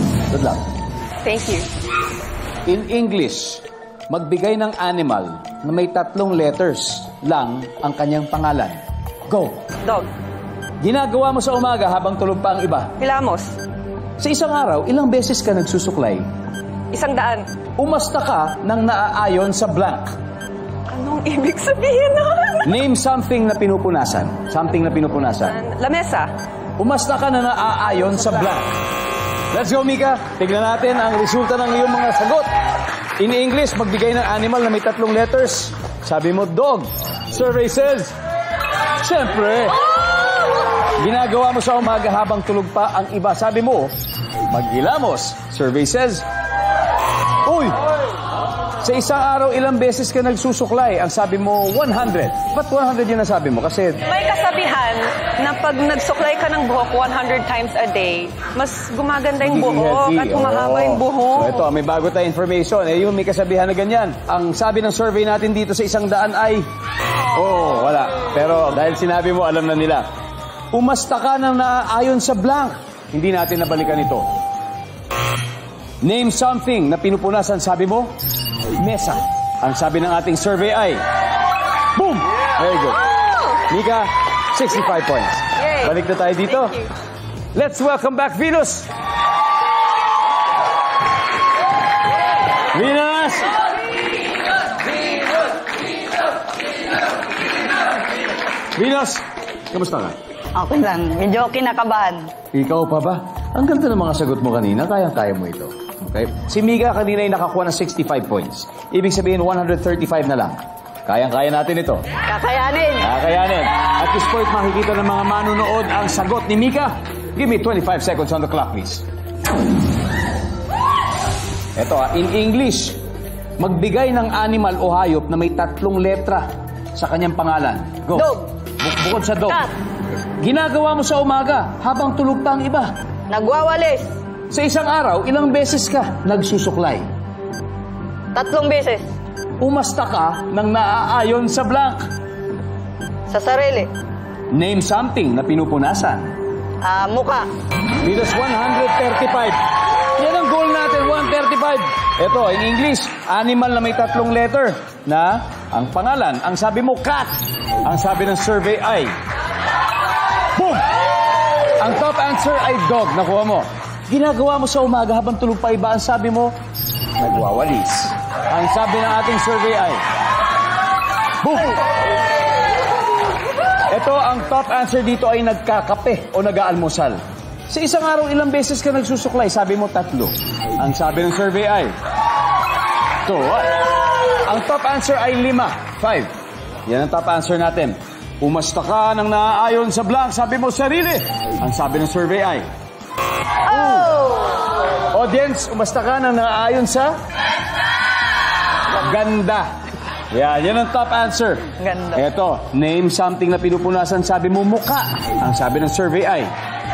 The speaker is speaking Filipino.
Good luck. Thank you. In English, magbigay ng animal na may tatlong letters lang ang kanyang pangalan. Go. Dog. Ginagawa mo sa umaga habang tulog pa ang iba. Hilamos. Sa isang araw, ilang beses ka nagsusuklay? Isang daan. Umasta ka ng naaayon sa blank. Anong ibig sabihin nun? Name something na pinupunasan. Something na pinupunasan. Lamesa. Umasta ka na naaayon sa blank. Let's go, Mika. Tignan natin ang resulta ng iyong mga sagot. In English, magbigay ng animal na may tatlong letters. Sabi mo, dog. Survey says, Siyempre, ginagawa mo sa umaga habang tulog pa ang iba. Sabi mo, maghilamos. Survey says, Uy! Sa isang araw, ilang beses ka nagsusuklay? Ang sabi mo, 100. Ba't 100 yun ang sabi mo? Kasi May kasabihan na pag nagsuklay ka ng buhok 100 times a day, mas gumaganda yung buhok at humahaba yung buhok. So ito, may bago tayong information. Eh, yung may kasabihan na ganyan. Ang sabi ng survey natin dito sa isang daan ay, oh, wala. Pero dahil sinabi mo, alam na nila. Umasta ka ng naaayon sa blank. Hindi natin nabalikan ito. Name something na pinupunasan, sabi mo? Mesa. Ang sabi ng ating survey ay, boom! Very good. Mika, 65 points. Yay. Balik na tayo dito. Let's welcome back Venus. Venus! Venus! Kamusta ka? Okay lang. Medyo kinakabahan. Ikaw pa ba? Ang ganda ng mga sagot mo kanina. Kayang-kaya mo ito. Okay? Si Mika kanina ay nakakuha ng 65 points. Ibig sabihin, 135 na lang. Kayang-kaya natin ito. Kakayanin. Kakayanin. At this point, makikita ng mga manunood ang sagot ni Mika. Give me 25 seconds on the clock, please. Ito ah, in English, magbigay ng animal o hayop na may tatlong letra sa kanyang pangalan. Go. Dog. Bu- bukod sa dog. Cat. Ginagawa mo sa umaga habang tulog pa ang iba. Nagwawalis. Sa isang araw, ilang beses ka nagsusuklay? Tatlong beses. Umasta ka ng naaayon sa blank. Sa sarili. Name something na pinupunasan. Ah, muka. Minus 135. Yan ang goal natin, 135. Ito, in English, animal na may tatlong letter na ang pangalan. Ang sabi mo, cat. Ang sabi ng survey ay, boom! Ang top answer ay dog. Nakuha mo. Ginagawa mo sa umaga habang tulog pa iba. Ang sabi mo, nagwawalis. Ang sabi ng ating survey ay, boom! Ito, ang top answer dito ay nagkakape o nag-aalmusal. Sa isang araw, ilang beses ka nagsusuklay? Sabi mo, tatlo. Ang sabi ng survey ay, to, ang top answer ay lima, five. Yan ang top answer natin. Umasta ka ng naaayon sa blank, sabi mo, sarili. Ang sabi ng survey ay, Oh! Audience, umasta ka ng naaayon sa ganda. Yan, yan ang top answer. Ganda. Eto, name something na pinupunasan, sabi mo mukha. Ang sabi ng survey ay,